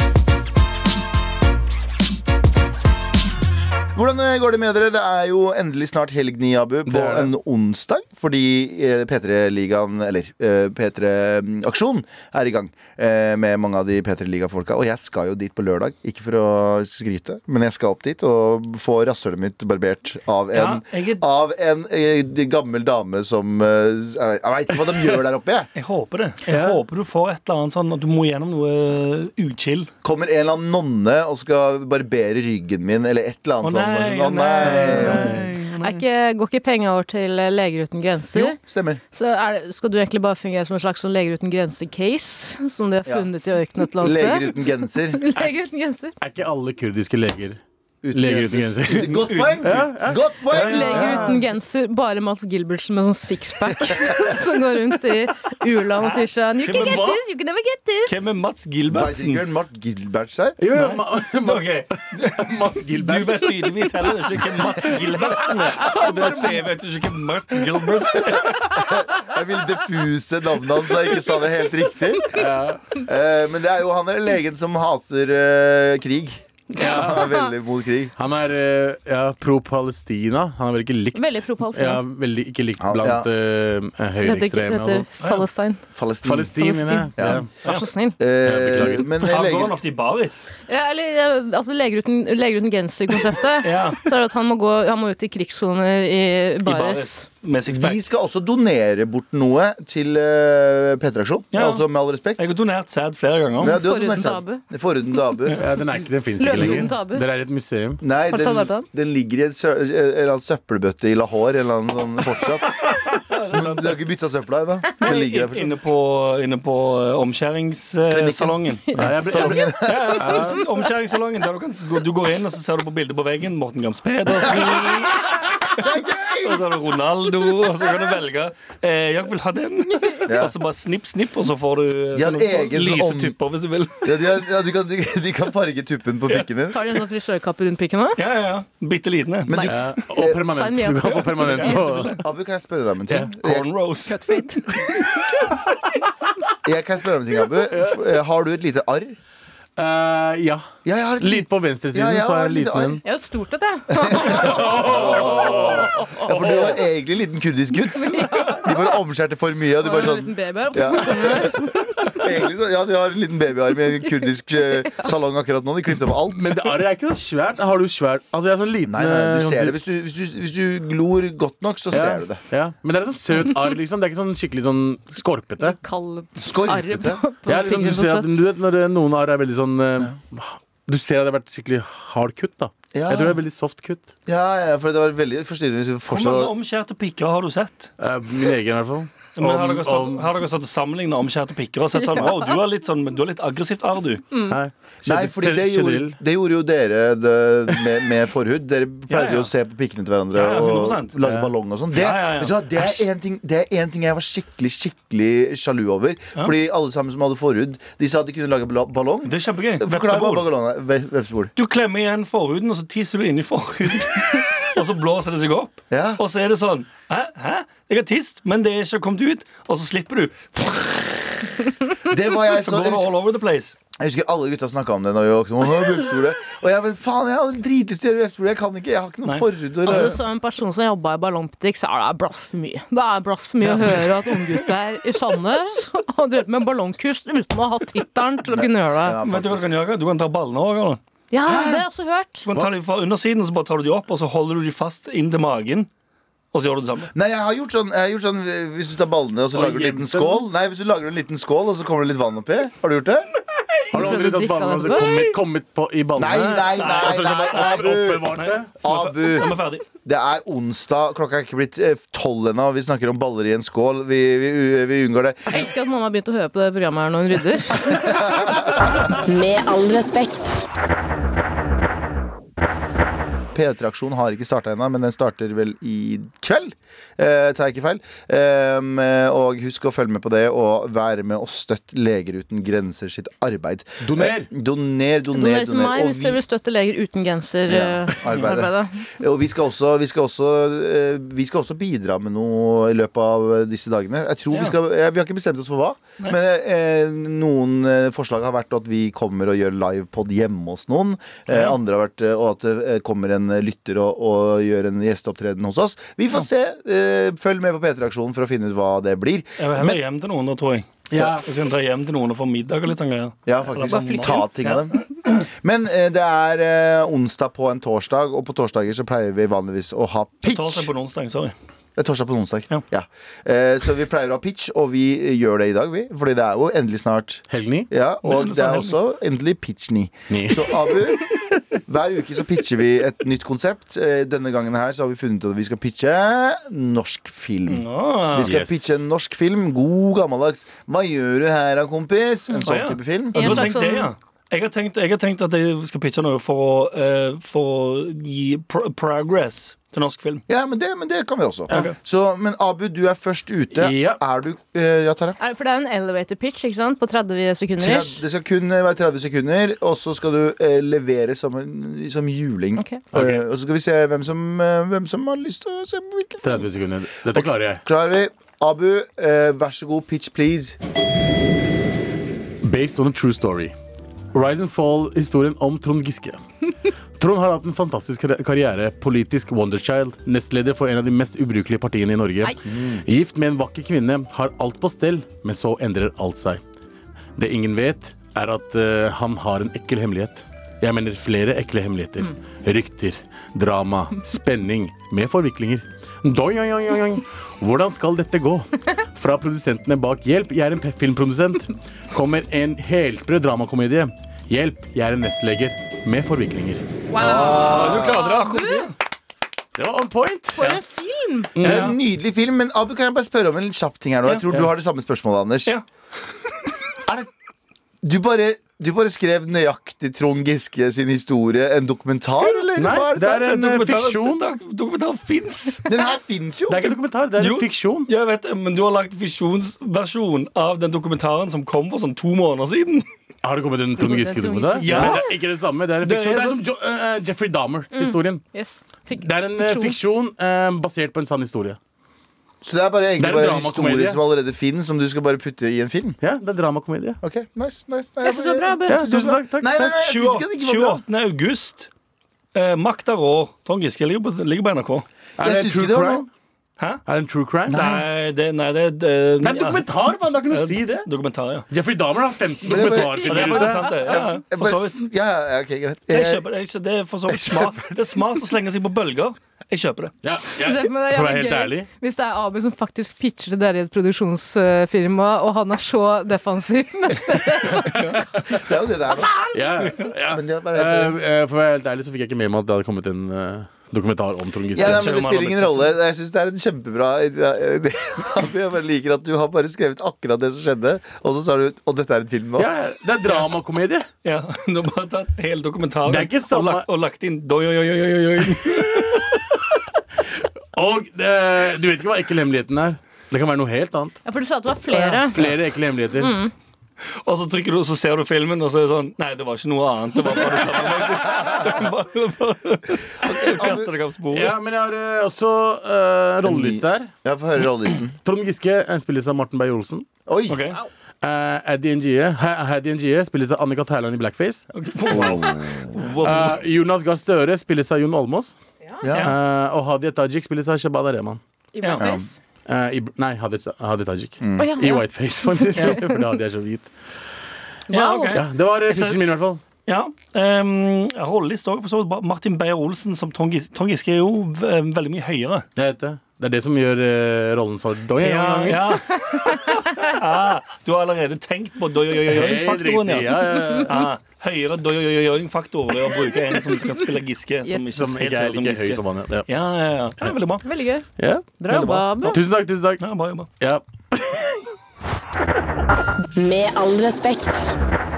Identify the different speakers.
Speaker 1: Hvordan eh, går det med dere? Det er jo endelig snart helg, ni, Abu, på
Speaker 2: Det er det.
Speaker 1: en onsdag. Fordi eh, P3-ligaen, eller eh, P3-aksjon, er i gang eh, med mange av de P3-ligafolka. Og jeg skal jo dit på lørdag. Ikke for å skryte, men jeg skal opp dit og få rasshølet mitt barbert av en
Speaker 2: Ja, jeg, er,
Speaker 1: av en eh, gammel dame som eh, Jeg veit ikke hva de gjør der oppe. jeg.
Speaker 2: jeg håper det. Jeg håper du får et eller annet sånn at du må gjennom noe eh, uchill.
Speaker 1: Kommer en eller annen nonne og skal barbere ryggen min eller et eller
Speaker 2: Å
Speaker 1: annet sånt.
Speaker 2: nei, å nei, å nei.
Speaker 3: Er ikke, går ikke penga over til eh, Leger uten
Speaker 1: Jo,
Speaker 3: grenser?
Speaker 1: stemmer.
Speaker 3: Så er det, skal du egentlig bare fungere som en slags sånn Leger uten grenser-case? Som de har
Speaker 1: Ja.
Speaker 3: funnet i ørkenen et eller
Speaker 1: Leger
Speaker 3: annet
Speaker 1: uten genser.
Speaker 3: sted? Leger uten grenser.
Speaker 4: Er ikke alle kurdiske leger leger uten grenser?
Speaker 1: Godt poeng! Godt poeng!
Speaker 2: Ja,
Speaker 3: Leger
Speaker 2: ja.
Speaker 3: uten genser, bare Mads Gilbertsen med sånn sixpack som går rundt i u-land og sier sånn You can
Speaker 2: Men
Speaker 3: get
Speaker 2: hva?
Speaker 3: this, you can never get this!
Speaker 2: Hvem er Mats
Speaker 1: Vet
Speaker 2: Gilbertsen?
Speaker 1: ikke hvem Mart Gilberts er.
Speaker 4: Jo, jo,
Speaker 2: Nei.
Speaker 4: ma- ma-
Speaker 2: Ok, Du
Speaker 4: Matt
Speaker 2: vet
Speaker 4: Gilbert.
Speaker 2: tydeligvis heller ikke hvem Mats Gilbertsen er. Og da sier jeg vet du ikke hvem Mats Gilbert er.
Speaker 1: Jeg ville diffuse navnet hans, så jeg ikke sa det helt riktig. Eh, men det er jo han er legen som hater eh, krig. Han er veldig mot krig.
Speaker 4: Han er eh, ja, pro-Palestina. Han er vel ikke likt
Speaker 3: Veldig pro-palestin.
Speaker 4: Ja, veldig ikke likt
Speaker 1: Han-
Speaker 4: blant
Speaker 1: ja.
Speaker 4: eh,
Speaker 3: Dette
Speaker 4: høyreekstreme og
Speaker 3: heter
Speaker 4: sånn.
Speaker 3: Falestein.
Speaker 1: Palestin.
Speaker 4: Palestin,
Speaker 3: Palestin.
Speaker 4: mener jeg. Ja.
Speaker 3: Vær så snill.
Speaker 1: Eh,
Speaker 4: Ja, beklager.
Speaker 1: men
Speaker 2: Han går
Speaker 1: legen
Speaker 2: han ofte i baris.
Speaker 3: Ja, eller, eh, altså Leger uten, leger uten genser-konseptet.
Speaker 2: Ja.
Speaker 3: Så er det at han må, gå, han må ut i krigssoner i
Speaker 2: I
Speaker 3: bares.
Speaker 2: baris. Med
Speaker 1: Vi
Speaker 2: sixpack.
Speaker 1: skal også donere bort noe til uh, P3aksjon.
Speaker 2: Ja.
Speaker 1: Altså med all respekt.
Speaker 2: Jeg har donert sæd flere ganger.
Speaker 1: Ja, du har
Speaker 3: Foruten
Speaker 1: donert selv. Foruten til Abu.
Speaker 4: Ja, den er ikke, den fins ikke
Speaker 3: Løven
Speaker 4: lenger.
Speaker 3: uten tabu.
Speaker 4: Dere er et museum.
Speaker 1: Nei,
Speaker 3: Har du tatt
Speaker 1: den,
Speaker 3: den?
Speaker 1: den ligger i en, sø, en eller annen søppelbøtte i Lahore eller noe sånt fortsatt. Så du har ikke bytta søpla ennå? Den ligger der fortsatt.
Speaker 2: Inne på, inne på eh, omskjæringssalongen.
Speaker 4: Nei, jeg ble, jeg ble,
Speaker 2: Ja, ja, Omskjæringssalongen der du, kan, gå- du går inn og så ser du på bildet på veggen. Morten Gams Pedersen. Og så er det Ronaldo, og så kan du velge. Eh, jeg vil ha den.
Speaker 1: Ja.
Speaker 2: Og så bare snipp, snipp, og så får du eh,
Speaker 1: De har en
Speaker 2: sånn
Speaker 1: egen sånn
Speaker 2: lyse
Speaker 1: om-
Speaker 2: tupper hvis du vil.
Speaker 1: Ja, de, har- ja, du kan, du, de kan farge tuppen på pikken din.
Speaker 3: Tar de en sånn frisørkappe rundt pikken òg?
Speaker 2: Ja, ja, ja. Bitte liten en.
Speaker 1: Men du,
Speaker 3: Nice.
Speaker 4: ja, og permanent.
Speaker 3: Sign me
Speaker 4: Du
Speaker 3: up.
Speaker 4: kan få permanent på
Speaker 1: Abu, kan jeg spørre deg om en ting? Jeg,
Speaker 2: Cornrows.
Speaker 1: jeg kan spørre deg om en ting, Abu. F- eh, Har du et lite arr?
Speaker 4: Eh, Ja.
Speaker 1: Ja, jeg har et
Speaker 4: Litt
Speaker 1: lite
Speaker 4: på venstresiden,
Speaker 1: Ja, jeg
Speaker 4: så
Speaker 1: har
Speaker 4: er jeg
Speaker 1: litt
Speaker 4: liten en.
Speaker 3: Jeg har et stort et, jeg.
Speaker 1: ja, For du var egentlig en liten kurdisk gutt. De bare omskjærte for mye, og du
Speaker 3: Og
Speaker 1: bare
Speaker 3: en
Speaker 1: sånn
Speaker 3: liten baby her.
Speaker 1: ja. Egentlig så, ja, de har en liten babyarm i en kurdisk eh, salong akkurat nå. De klippet opp alt.
Speaker 4: Men det arret er ikke så svært. Har du svært Altså, jeg er sånn liten
Speaker 1: Nei, nei, du
Speaker 4: eh,
Speaker 1: ser det. Hvis du, hvis, du, hvis du glor godt nok, så ser du det.
Speaker 4: Ja. Men det er en sånn søt arr, liksom. Det er ikke sånn skikkelig sånn skorpete.
Speaker 3: Kald arr
Speaker 1: Skorpete.
Speaker 3: på, på
Speaker 4: Ja, liksom, du
Speaker 3: fingeren. så
Speaker 4: ser at,
Speaker 3: søtt.
Speaker 4: du vet når eh, noen arr er veldig sånn eh, Du ser at det har vært skikkelig hard kutt, da.
Speaker 1: Ja.
Speaker 4: Jeg tror det er veldig soft kutt.
Speaker 1: Ja, ja, for det var veldig forstyrrende hvis vi
Speaker 2: Hvor mange
Speaker 1: fortsatt
Speaker 2: omskjærte pikker har du sett?
Speaker 4: Eh, min egen, i hvert fall.
Speaker 2: Men har
Speaker 4: Om-
Speaker 2: dere stått,
Speaker 4: om-
Speaker 2: har dere stått og sammenlignet omskjærte pikker og sett sånn Wow, du har litt, sånn, du har litt aggressivt arr, du.
Speaker 1: Mm.
Speaker 3: Mm.
Speaker 4: Nei,
Speaker 1: Nei, fordi det gjorde,
Speaker 4: generell.
Speaker 1: det gjorde jo dere det, med, med forhud. Dere pleide
Speaker 2: Ja,
Speaker 1: jo
Speaker 2: ja.
Speaker 1: å se på pikkene til hverandre
Speaker 2: Ja, ja,
Speaker 1: og
Speaker 2: 100%.
Speaker 1: lage
Speaker 4: Ja.
Speaker 1: ballong og sånn. Det,
Speaker 2: Ja, ja, ja.
Speaker 1: vet du hva, det er en ting, det er en ting jeg var skikkelig skikkelig sjalu over. Fordi alle sammen som hadde forhud, de sa at de kunne lage bla- ballong.
Speaker 2: Det er kjempegøy.
Speaker 1: Forklar hva
Speaker 2: Vepsebol.
Speaker 1: ballong er. Ve- Vepsebol.
Speaker 2: Du klemmer igjen forhuden, og så tisser du inni forhuden. og så blåser det seg opp.
Speaker 1: Ja.
Speaker 2: Og så er det sånn Hæ? Hæ? Jeg har tist, men det er ikke kommet ut. Og så slipper du.
Speaker 1: Det var jeg
Speaker 2: Så
Speaker 1: så
Speaker 2: går det all over the place.
Speaker 1: Jeg husker alle gutta snakka om det da vi var voksne. Åh, vepsebol. Og jeg bare faen, jeg har dritlyst til å gjøre vepsebol. Jeg kan ikke, jeg har ikke noe
Speaker 2: Nei.
Speaker 1: forhud. å
Speaker 3: Altså,
Speaker 1: røre.
Speaker 3: som en person som jobba i ballongbutikk, så er det blasfemi. Det er blasfemi å høre at unggutter i Sandnes har drevet med ballongkurs uten å ha tittelen til å kunne gjøre det.
Speaker 1: Ja,
Speaker 2: Vet du hva du kan gjøre? Du kan ta ballene òg. eller?
Speaker 3: Ja, det har jeg også hørt.
Speaker 2: Du kan ta dem fra undersiden, og så bare tar du dem opp, og så holder du dem fast inn til magen. Og så gjør du det samme.
Speaker 1: Nei, jeg har gjort sånn, jeg har gjort sånn eh, Hvis du tar ballene og så
Speaker 2: Og
Speaker 1: lager du en liten
Speaker 2: gjemmer
Speaker 1: skål Nei, hvis du lager en liten skål og så kommer det litt vann oppi Har du gjort det?
Speaker 4: Har du aldri
Speaker 3: Prøvde å
Speaker 4: tatt
Speaker 3: drikke
Speaker 4: ballene
Speaker 3: av
Speaker 4: og så
Speaker 3: etterpå.
Speaker 4: kommet, kommet på, i ballene?
Speaker 1: Nei, nei, nei,
Speaker 4: Og så liksom
Speaker 1: nei,
Speaker 4: bare opp-
Speaker 1: Abu.
Speaker 4: oppbevart
Speaker 2: Nei.
Speaker 4: det?
Speaker 2: Nå er
Speaker 1: Abu,
Speaker 2: vi ferdig.
Speaker 1: det er onsdag Klokka er ikke blitt eh, tolv ennå og Vi snakker om baller i en skål Vi, vi, vi unngår det
Speaker 3: Jeg elsker at mamma har begynt å høre på det programmet her når hun rydder.
Speaker 5: Med all respekt.
Speaker 1: P3-aksjonen har ikke starta ennå, men den starter vel i kveld. Eh, tar jeg ikke feil. Ehm, eh, og husk å følge med på det, og være med og støtt Leger uten grenser sitt arbeid.
Speaker 4: Doner.
Speaker 1: Eh, doner, doner,
Speaker 3: Doner til
Speaker 1: doner.
Speaker 3: meg
Speaker 1: Og
Speaker 3: liksom, hvis dere
Speaker 1: vi,
Speaker 3: vil støtte leger uten eh,
Speaker 1: Ja, arbeidet.
Speaker 3: genser-arbeidet.
Speaker 1: og vi skal også, vi skal også, eh, vi skal også bidra med noe i løpet av disse dagene. Jeg tror
Speaker 2: Ja.
Speaker 1: Vi skal, eh, vi har ikke bestemt oss for hva, men eh, noen eh, forslag har vært at vi kommer og gjør livepod hjemme hos noen. Eh,
Speaker 2: Ja.
Speaker 1: andre har vært, eh, og at det eh, kommer en eh, lytter og, og gjør en gjesteopptreden hos oss. Vi får se. Eh, følg med på P3-aksjonen for å finne ut hva det blir.
Speaker 2: Jeg vil heller hjem til noen, da, tror jeg.
Speaker 4: Ja.
Speaker 2: Jeg skal ta hjem til noen og få middag og litt sånn greier.
Speaker 1: Ja,
Speaker 2: Eller
Speaker 1: faktisk.
Speaker 2: bare
Speaker 1: Ta ting av dem. Men eh, det er eh, onsdag på en torsdag, og på torsdager så pleier vi vanligvis å ha
Speaker 2: Ta
Speaker 1: pitch.
Speaker 2: seg på en onsdag, sorry.
Speaker 1: Det er torsdag på en onsdag. Ja.
Speaker 2: Ja.
Speaker 1: Eh, så vi pleier å ha pitch, og vi eh, gjør det i dag, vi. Fordi det er jo endelig snart.
Speaker 4: Helg ni.
Speaker 1: Ja, og
Speaker 2: Men
Speaker 1: det er
Speaker 2: sånn
Speaker 1: også endelig pitch ni.
Speaker 4: Ni.
Speaker 1: Så Abu, hver uke så pitcher vi et nytt konsept. Eh, Denne gangen her så har vi funnet ut at vi skal pitche norsk film.
Speaker 2: Ah,
Speaker 1: Vi skal
Speaker 4: Yes.
Speaker 1: pitche en norsk film. God, gammeldags. Hva gjør du her da, kompis? En
Speaker 2: Å,
Speaker 1: sånn
Speaker 2: ja.
Speaker 1: type film.
Speaker 2: du
Speaker 3: En
Speaker 2: har
Speaker 3: slags
Speaker 2: tenkt det, ja.
Speaker 3: sånn-
Speaker 2: Jeg har, tenkt, jeg har tenkt at jeg skal pitche noe for å, eh, for å gi pro progress til norsk film.
Speaker 1: Ja, men det, men det kan vi også.
Speaker 2: Ok.
Speaker 1: Så, men Abu, du er først ute.
Speaker 4: Ja.
Speaker 1: Er du eh, Ja, Tara?
Speaker 3: Er- For det er jo en elevator pitch ikke sant? på 30 sekunder.
Speaker 1: 30,
Speaker 3: ish.
Speaker 1: det skal kun eh, være 30 sekunder, og så skal du eh, levere som, en- som juling.
Speaker 3: Ok.
Speaker 4: Ok.
Speaker 1: Eh, og så skal vi se hvem som, eh, hvem som har lyst til å se på hvilken
Speaker 4: 30 sekunder. Dette klarer jeg.
Speaker 1: Klarer vi? Abu, eh, vær så god, pitch please.
Speaker 4: Based on a true story. Rise and Fall-historien om Trond Giske. Trond har hatt en fantastisk kar- karriere. Politisk wonderchild, nestleder for en av de mest ubrukelige partiene i Norge.
Speaker 3: Nei.
Speaker 4: Gift med en vakker kvinne, har alt på stell, men så endrer alt seg. Det ingen vet, er at eh, han har en ekkel hemmelighet. Jeg mener flere ekle hemmeligheter. Rykter, drama, spenning, med forviklinger. Doing, doing, doing, doing. Hvordan skal dette gå? Fra produsentene bak Hjelp, jeg er en filmprodusent, kommer en helsprø dramakomedie. Hjelp, jeg er en nestleger, med forviklinger.
Speaker 3: Wow,
Speaker 1: Ah.
Speaker 2: Du klarte det akkurat. ja.
Speaker 4: Det var on point!
Speaker 3: for en film!
Speaker 1: Det er
Speaker 2: Ja.
Speaker 1: En nydelig film, men Abu, kan jeg bare spørre om en kjapp ting her nå? Jeg tror
Speaker 2: Ja.
Speaker 1: du har det samme spørsmålet, Anders.
Speaker 2: Ja.
Speaker 1: Er det, du, bare, du bare skrev nøyaktig Trond Giske sin historie, en dokumentar, eller?
Speaker 4: Nei,
Speaker 1: Hva
Speaker 4: det er
Speaker 2: Det er
Speaker 4: en eh,
Speaker 2: dokumentar-
Speaker 4: fiksjon.
Speaker 2: det er- Dokumentar fins.
Speaker 1: Den her fins jo!
Speaker 4: Det er ikke en dokumentar, det er
Speaker 2: Jo.
Speaker 4: en fiksjon.
Speaker 2: Jeg vet, det, men du har lagt fiksjonsversjon av den dokumentaren som kom for sånn to måneder siden.
Speaker 4: Har det kommet en Trond Giske-dokumentar?
Speaker 2: Ja.
Speaker 4: Nei, det er ikke det samme. Det er en
Speaker 2: Det er
Speaker 4: fiksjon. Mm. Det er
Speaker 2: sånn-
Speaker 4: som jo, eh, Jeffrey Dahmer-historien.
Speaker 3: Yes. Fikk-
Speaker 4: Det er en eh, fiksjon eh, basert på en sann historie.
Speaker 1: Så det er bare, egentlig
Speaker 4: Det er en
Speaker 1: bare en historie
Speaker 4: dramakomedie.
Speaker 1: som allerede finnes, som du skal bare putte i en film?
Speaker 4: Ja, det er dramakomedie.
Speaker 1: Ok, nice, nice. Nei,
Speaker 3: Jeg synes det var bra. Abu.
Speaker 4: Ja, tusen takk. takk.
Speaker 1: Nei, nei, nei, jeg synes ikke det ikke var bra.
Speaker 2: 28. august. Eh, Makta rår. Trond Giske ligger på, ligger på NRK.
Speaker 4: Er
Speaker 1: Jeg
Speaker 4: det
Speaker 1: synes
Speaker 4: true
Speaker 1: ikke det var
Speaker 4: crime?
Speaker 1: noe.
Speaker 2: Hæ?
Speaker 4: Er det en true crime?
Speaker 2: Nei, det, nei, det, det-
Speaker 4: Det er en
Speaker 2: ja.
Speaker 4: dokumentar, mann! Det er ikke noe å si det.
Speaker 2: Dokumentar, ja.
Speaker 4: Jeffrey Dahmer har 15
Speaker 1: Men det er bare-
Speaker 2: Ja, det er faktisk
Speaker 4: dokumentarfilmer ute.
Speaker 2: sant, det. Ja, ja,
Speaker 1: Jeg
Speaker 2: for så
Speaker 1: bare-
Speaker 2: vidt.
Speaker 1: Ja, ja, ok, greit.
Speaker 2: Jeg
Speaker 1: Eh,
Speaker 2: kjøper det. Jeg kjøper, det, er for så vidt smart. det er smart å slenge seg på bølger. Jeg kjøper det.
Speaker 4: Ja, ja.
Speaker 3: Se for meg, det er
Speaker 4: For å være
Speaker 3: jævlig
Speaker 4: helt
Speaker 3: gøy
Speaker 4: ærlig.
Speaker 3: Hvis det er Abu som faktisk pitcher det der i et produksjonsfirma, og han er så defensiv mens det
Speaker 1: Det er jo det det er nå.
Speaker 4: Ja, ja.
Speaker 1: Men det er
Speaker 4: Eh,
Speaker 1: bare helt-
Speaker 4: eh, for å være helt ærlig så fikk jeg ikke med meg at det hadde kommet en eh, dokumentar om Trond Giske.
Speaker 1: ja, nei, men
Speaker 2: Selv
Speaker 1: Det
Speaker 2: om
Speaker 1: spiller
Speaker 2: han har
Speaker 1: ingen
Speaker 2: blitt
Speaker 1: rolle. Jeg syns det er en kjempebra idé. Jeg bare liker at du har bare skrevet akkurat det som skjedde, og så sa du Og dette er en film nå?
Speaker 4: ja, ja, det er dramakomedie.
Speaker 2: Ja, Du har bare tatt hele dokumentaren
Speaker 4: Det er ikke
Speaker 2: og,
Speaker 4: samme-
Speaker 2: lagt, og lagt inn doi, oi, oi, oi, oi.
Speaker 4: Og eh, du vet ikke hva ekkel hemmeligheten er. Det kan være noe helt annet.
Speaker 3: Ja, for du sa at det var flere.
Speaker 4: Flere ekle hemmeligheter.
Speaker 1: Mm.
Speaker 2: Og så trykker du, og så ser du filmen, og så er det sånn Nei, det var ikke noe annet. Det var bare det samme. Bare- bare- Du kaster deg av sporet.
Speaker 4: Ja, men jeg har eh, også uh, rolleliste her.
Speaker 1: Ja, Få høre rollelisten.
Speaker 4: Trond Giske eh, spilles av Martin Beyer-Olsen.
Speaker 1: Oi!
Speaker 2: Ok.
Speaker 4: Uh, Eddie NGE ha- Haddy NGE E spilles av Annika Tærland i blackface.
Speaker 2: Ok. Wow. Wow.
Speaker 4: Eh, Jonas Gahr Støre spilles av Jon Almaas.
Speaker 1: Ja.
Speaker 4: Eh, og Hadia Tajik spilles av Shabana Rehman.
Speaker 3: I
Speaker 2: Ja.
Speaker 3: blackface.
Speaker 4: Eh, i, bl- nei, Hadia, Hadia Tajik.
Speaker 3: Å, ja,
Speaker 4: I
Speaker 3: ja.
Speaker 4: whiteface, faktisk. For da hadde jeg så hvit.
Speaker 2: Ja, ok.
Speaker 4: Ja, det var eh,
Speaker 2: ser-
Speaker 4: pitchen min, i hvert fall.
Speaker 2: Ja. Um, Rolleliste òg, for så vidt. Martin Beyer-Olsen som Trond Gis- Trond Giske er jo eh, veldig mye høyere.
Speaker 4: Jeg heter Det er det som gjør eh, rollen så doi, doi,
Speaker 2: Ja,
Speaker 4: doi.
Speaker 2: ja. ah, du har allerede tenkt på dojojojojing-faktoren,
Speaker 4: Helt riktig, ja, ja, ja.
Speaker 2: Ah, høyere dojojojojing-faktor ved å bruke en som skal spille Giske. Som ikke,
Speaker 4: Som ikke er
Speaker 2: helt
Speaker 4: like høy som han. Ja.
Speaker 2: Ja, ja, ja. ja veldig bra.
Speaker 3: Veldig gøy.
Speaker 4: Ja.
Speaker 2: Veldig bra.
Speaker 3: Bra jobba. Abu.
Speaker 4: Tusen takk, tusen takk.
Speaker 2: Ja, bra jobba.
Speaker 4: Ja.
Speaker 5: Med all respekt.